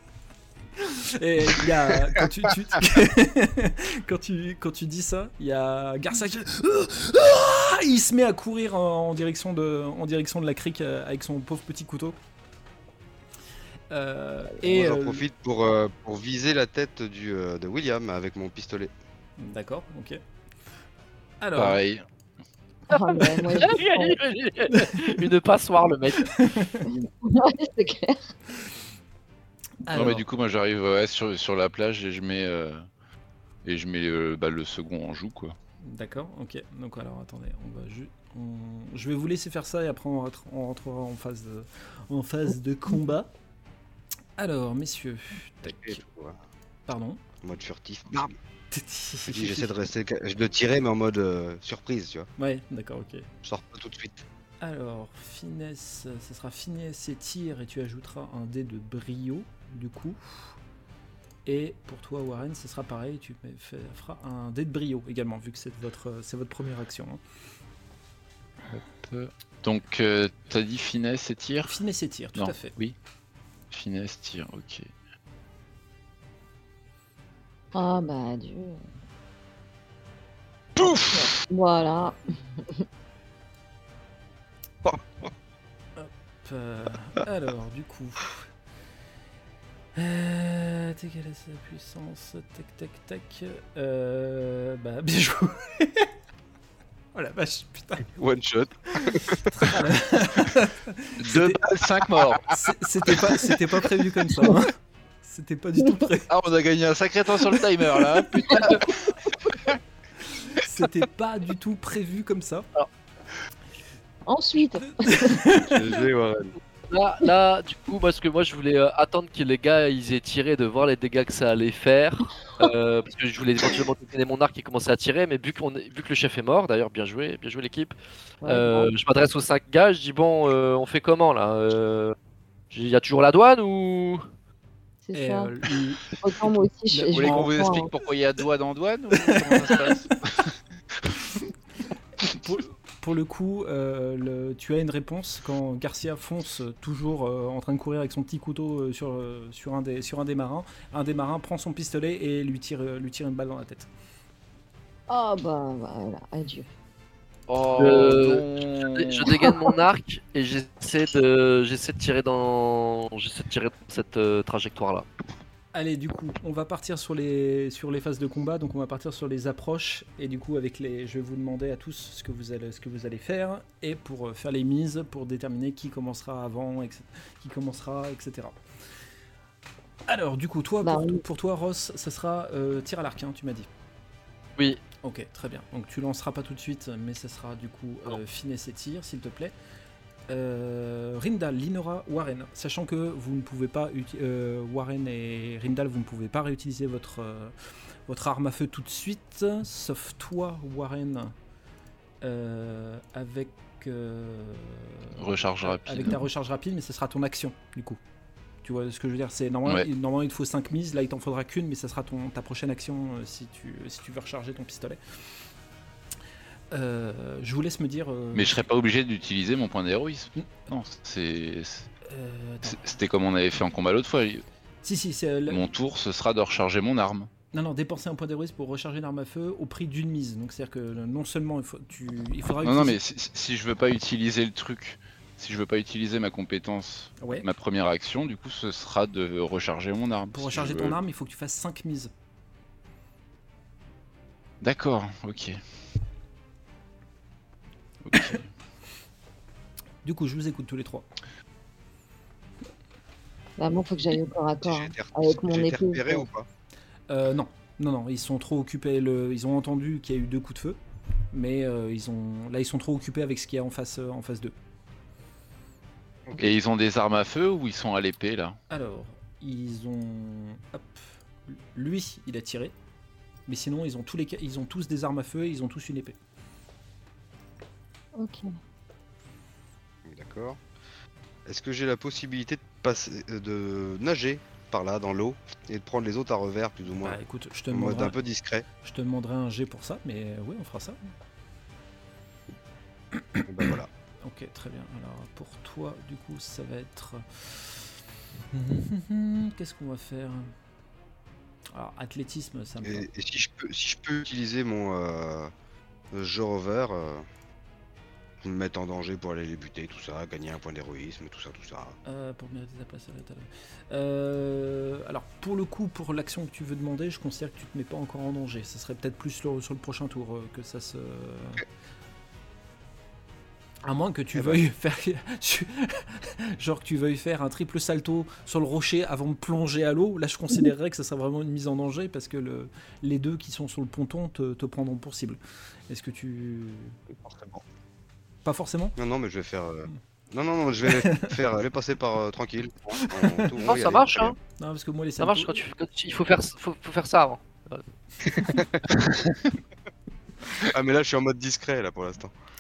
Et il y a quand tu, tu- quand tu quand tu dis ça, il y a Garça qui Ah il se met à courir en, en direction de en direction de la crique euh, avec son pauvre petit couteau. Euh, et Moi, j'en euh, profite pour, euh, pour viser la tête du, euh, de William avec mon pistolet. d'accord, ok. Alors, Pareil. Oh, mais moi, je- Une passoire, le mec. Ouais, c'est clair. Non mais du coup moi j'arrive ouais, sur, sur la plage et je mets euh, et je mets euh, bah, le second en joue quoi. d'accord, ok. Donc alors attendez, on va ju- on- je vais vous laisser faire ça et après on, rentre- on rentrera en phase de, en phase de combat. Alors messieurs, tac, voilà. pardon. En mode furtif. Bam J'essaie de rester. Je le tirais, mais en mode euh, surprise, tu vois. Ouais, d'accord, ok. Je sors pas tout de suite. Alors, finesse, ce sera finesse et tir et tu ajouteras un dé de brio du coup. Et pour toi Warren, ce sera pareil, tu feras un dé de brio également, vu que c'est votre, c'est votre première action. hein. Donc, euh, t'as dit finesse et tir? Finesse et tir, tout Non, à fait. Oui. Finesse, tir, ok. Ah bah adieu. Pouf Voilà. Euh, alors, du coup. Euh, t'es quelle est sa puissance? Tac, tac, tac. Euh, bah, bien joué. Oh la vache, putain. One shot. Deux balles, 5 morts. C'était pas, c'était pas prévu comme ça. hein. C'était pas du tout prévu. Ah, on a gagné un sacré temps sur le timer là. hein, Putain. C'était pas du tout prévu comme ça. Ensuite, GG, Warren. Là, là, du coup, parce que moi je voulais euh, attendre que les gars ils aient tiré, de voir les dégâts que ça allait faire. euh, parce que je voulais éventuellement donner mon arc et commencer à tirer, mais vu, qu'on est- vu que le chef est mort, d'ailleurs, bien joué, bien joué l'équipe. ouais, euh, je m'adresse aux 5 gars, je dis bon, euh, on fait comment là Euh, Il y a toujours la douane ou? C'est ça. euh, Autant moi aussi, je, Vous voulez qu'on vous explique pourquoi il y a douane ou comment ça se passe? pour, le coup, euh, le- tu as une réponse quand Garcia fonce toujours euh, en train de courir avec son petit couteau euh, sur, euh, sur, un des, sur un des marins. Un des marins prend son pistolet et lui tire, euh, lui tire une balle dans la tête. Ah bah voilà, adieu. Oh, Euh, non. je, je dégaine mon arc et j'essaie de, j'essaie de tirer dans, j'essaie de tirer dans cette euh, trajectoire là. Allez, du coup, on va partir sur les, sur les phases de combat. Donc, on va partir sur les approches. Et du coup, avec les, je vais vous demander à tous ce que vous allez, ce que vous allez faire. Et pour euh, faire les mises, pour déterminer qui commencera avant, etc. Qui commencera, etc. Alors, du coup, toi, Bah, pour, oui. pour toi, Ross, ça sera euh, tir à l'arc, hein, tu m'as dit. Oui. Ok, très bien. Donc, tu lanceras pas tout de suite, mais ça sera du coup euh, finesse et tir, s'il te plaît. Euh, Rindal, Linora, Warren, sachant que vous ne pouvez pas euh, Warren et Rindal, vous ne pouvez pas réutiliser votre euh, votre arme à feu tout de suite, sauf toi, Warren, avec Recharge rapide. avec ta recharge rapide, mais ce sera ton action du coup. Tu vois ce que je veux dire? C'est normalement, Ouais. il- normalement il te faut 5 mises, là il t'en faudra qu'une, mais ça sera ton ta prochaine action si tu si tu veux recharger ton pistolet. Euh, je vous laisse me dire. euh, Mais je serais pas obligé d'utiliser mon point d'héroïsme. Mm. Non, c'est. euh. C'était comme on avait fait en combat l'autre fois. Si si c'est le- Mon tour, ce sera de recharger mon arme. Non, non, dépenser un point d'héroïsme pour recharger une arme à feu au prix d'une mise. Donc, c'est-à-dire que euh, non seulement il, faut, tu, il faudra Non, non, mais utiliser- si, si je veux pas utiliser le truc, si je veux pas utiliser ma compétence, Ouais. ma première action, du coup, ce sera de recharger mon arme. Pour Si recharger ton arme, il faut que tu fasses 5 mises. D'accord, ok. Du coup, je vous écoute tous les trois. Bah moi, faut que j'aille au corps à corps. Hein. Avec mon épée, repéré ou pas? Euh, non, non, non, ils sont trop occupés. Le... Ils ont entendu qu'il y a eu deux coups de feu, mais euh, ils ont... là, ils sont trop occupés avec ce qu'il y a en face, euh, en face d'eux. Et ils ont des armes à feu ou ils sont à l'épée là? Alors, ils ont. Hop. Lui, il a tiré. Mais sinon, ils ont, tous les... ils ont tous des armes à feu et ils ont tous une épée. Ok. D'accord. Est-ce que j'ai la possibilité de passer, euh, de nager par là dans l'eau et de prendre les autres à revers plus ou moins? Bah écoute, je te, en mode demanderai... un peu discret. je te demanderai un G pour ça, mais euh, oui, on fera ça. Bah voilà. Ok, très bien. Alors pour toi, du coup, ça va être. Qu'est-ce qu'on va faire? Alors, athlétisme, ça me. Et, et si je peux, si je peux utiliser mon euh, jeu rover, euh, me mettre en danger pour aller les buter, tout ça, gagner un point d'héroïsme, tout ça, tout ça. Euh, pour mériter ta place à l'étalage. Euh, alors, pour le coup, pour l'action que tu veux demander, je considère que tu te mets pas encore en danger. Ça serait peut-être plus sur, sur le prochain tour euh, que ça se. À moins que tu Eh ben. veuilles faire. Genre que tu veuilles faire un triple salto sur le rocher avant de plonger à l'eau. Là, je considérerais que ça serait vraiment une mise en danger parce que le... les deux qui sont sur le ponton te, te prendront pour cible. Est-ce que tu. Forcément. Pas forcément Non, non, mais je vais faire. euh, Non, non, non, je vais faire. Je vais passer par euh, tranquille. On- on Non, ça aller, marche, hein. Non, parce que moi, les Ça marche quand tu, quand tu- il faut faire, faut, faut faire ça avant. Ah, mais là, je suis en mode discret là pour l'instant.